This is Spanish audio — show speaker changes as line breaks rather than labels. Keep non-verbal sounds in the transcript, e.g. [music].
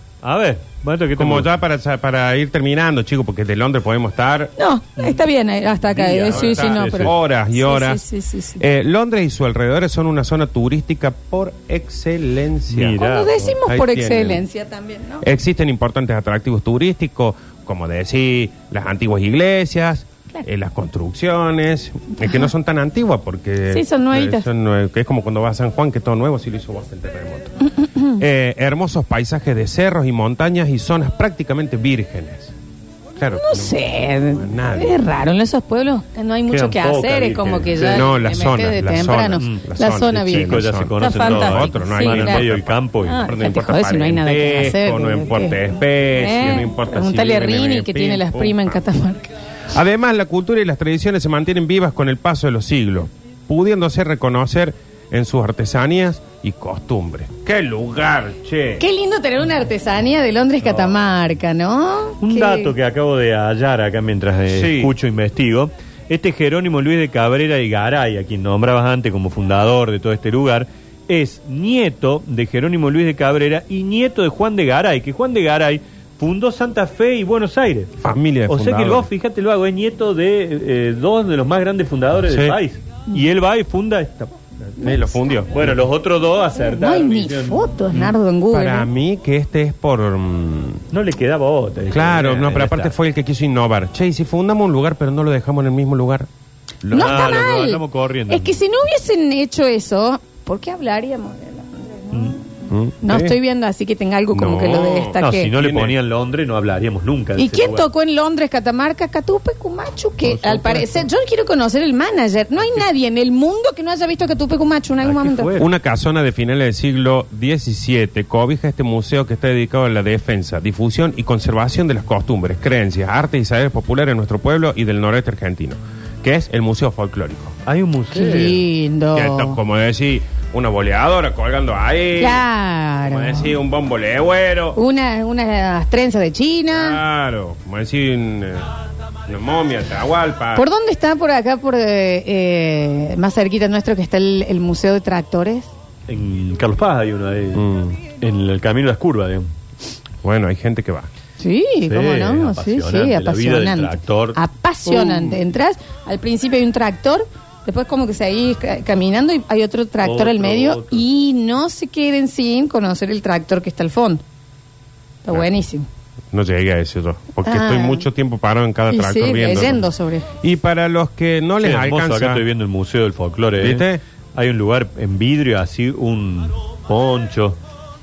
A ver, Mato, que
Como ya para, para ir terminando, chicos, porque de Londres podemos estar
No, está bien eh, hasta acá.
Día,
eh, sí, sí,
¿verdad?
no,
Sí,
pero...
horas y
Sí,
horas.
sí, sí, sí, sí.
Eh, Londres y sus alrededores son una zona turística por excelencia.
Mira.
Cuando decimos
Ahí
por
tienen.
excelencia también, ¿no?
Existen importantes atractivos turísticos, como decir, las antiguas iglesias,
Claro.
eh, las construcciones, eh, que no son tan antiguas porque...
Sí, son nuevitas.
eh, son nue- que es como cuando vas a San Juan, que todo nuevo, sí lo hizo vos el
[laughs]
terremoto. Eh, hermosos paisajes de cerros y montañas y zonas prácticamente vírgenes. Claro.
No sé,
Nadie.
es raro, en esos pueblos no hay mucho
Quedan
que
pocas,
hacer, es
¿viste?
como que
Sí.
ya
No,
te
la
metes
zona,
de
la
temprano.
zona. Mm,
la
la
zona,
zona, sí,
bien.
Chicos ya se
Está
conocen todos.
fantástico.
Otro, no hay
Sí,
Van en
claro.
medio del campo. y-
Ah,
No
ya te
importa
jodes si no hay nada que
parentesco,
hacer.
no
porque-
importa especie, no importa si
Preguntale a
viven en
Rini
el
que tiene las
pim,
primas en
pam.
Catamarca.
Además, la cultura y las tradiciones se mantienen vivas con el paso de los siglos, pudiéndose reconocer en sus artesanías y costumbres. ¡Qué lugar, che!
Qué lindo tener una artesanía de Londres Catamarca, ¿no?
Un
Qué-
dato que acabo de hallar acá mientras eh,
Sí.
escucho e investigo. Este Jerónimo Luis de Cabrera y Garay, a quien nombrabas antes como fundador de todo este lugar, es nieto de Jerónimo Luis de Cabrera y nieto de Juan de Garay, que Juan de Garay fundó Santa Fe y Buenos Aires.
Familia de
O sea que el
fundadores.
vos, fíjate, lo hago, es nieto de eh, dos de los más grandes fundadores del
Sí.
país.
Mm.
Y él va y funda esta.
Sí, lo fundió.
Bueno, los otros dos
No hay
acertaron.
ni
hicieron-
fotos, Nardo, en Google.
Mm. Para
¿eh?
mí que este es por... mm,
No le quedaba otra.
claro,
Eh,
no, pero
ya
aparte
está.
fue el que quiso innovar. Che, y si fundamos un lugar pero no lo dejamos en el mismo lugar.
No, está
Ah, lo- lo
mal.
andamos corriendo.
Es que si no hubiesen hecho eso, ¿por qué hablaríamos de Londres? no?
¿Mm?
No
Sí.
estoy viendo así que tenga algo como
No.
que lo
No,
destaque.
si no le
Tiene-
ponían Londres no hablaríamos nunca. de
¿Y
ese
quién
lugar.
tocó en Londres, Catamarca, Catupe, Cumachu? Que
Por
al
supuesto.
parecer, yo quiero conocer el manager. No hay nadie en el mundo que no haya visto Catupe, Cumachu en algún
¿A qué
momento.
fue?
Una casona de finales del siglo XVII cobija este museo que está dedicado a la defensa, difusión y conservación de las costumbres, creencias, artes y saberes populares de nuestro pueblo y del noreste argentino, que es el Museo Folclórico.
Hay un
Qué
museo.
lindo.
Que esto, como decir, una boleadora colgando ahí.
Claro. Uh,
Como decir, un bombo legüero.
Una- unas trenzas de China.
Claro. Como decir, un, eh, una momia, Atahualpa.
¿Por dónde está? Por acá, por eh, eh, más cerquita nuestro, que está el, el Museo de Tractores.
En Carlos Paz hay uno ahí.
Mm.
En el camino de las curvas, digamos.
Bueno, hay gente que va.
Sí, cómo no, sí,
apasionante,
sí,
la vida del
apasionante.
tractor. Uh.
Apasionante. Entras, al principio hay un tractor, después como que seguís ca- caminando y hay otro tractor
Otro,
al medio
otro.
y no se queden sin conocer el tractor que está al fondo. Está
Claro.
buenísimo.
No llegué a eso yo, porque
Ah.
estoy mucho tiempo parado en cada
Y
tractor
sí,
viendo.
leyendo sobre-
Y para los que no
Qué
les
hermoso, acá
alcanza,
estoy viendo el Museo del Folclore. ¿eh?
¿Viste?
Hay un lugar en vidrio, así un poncho.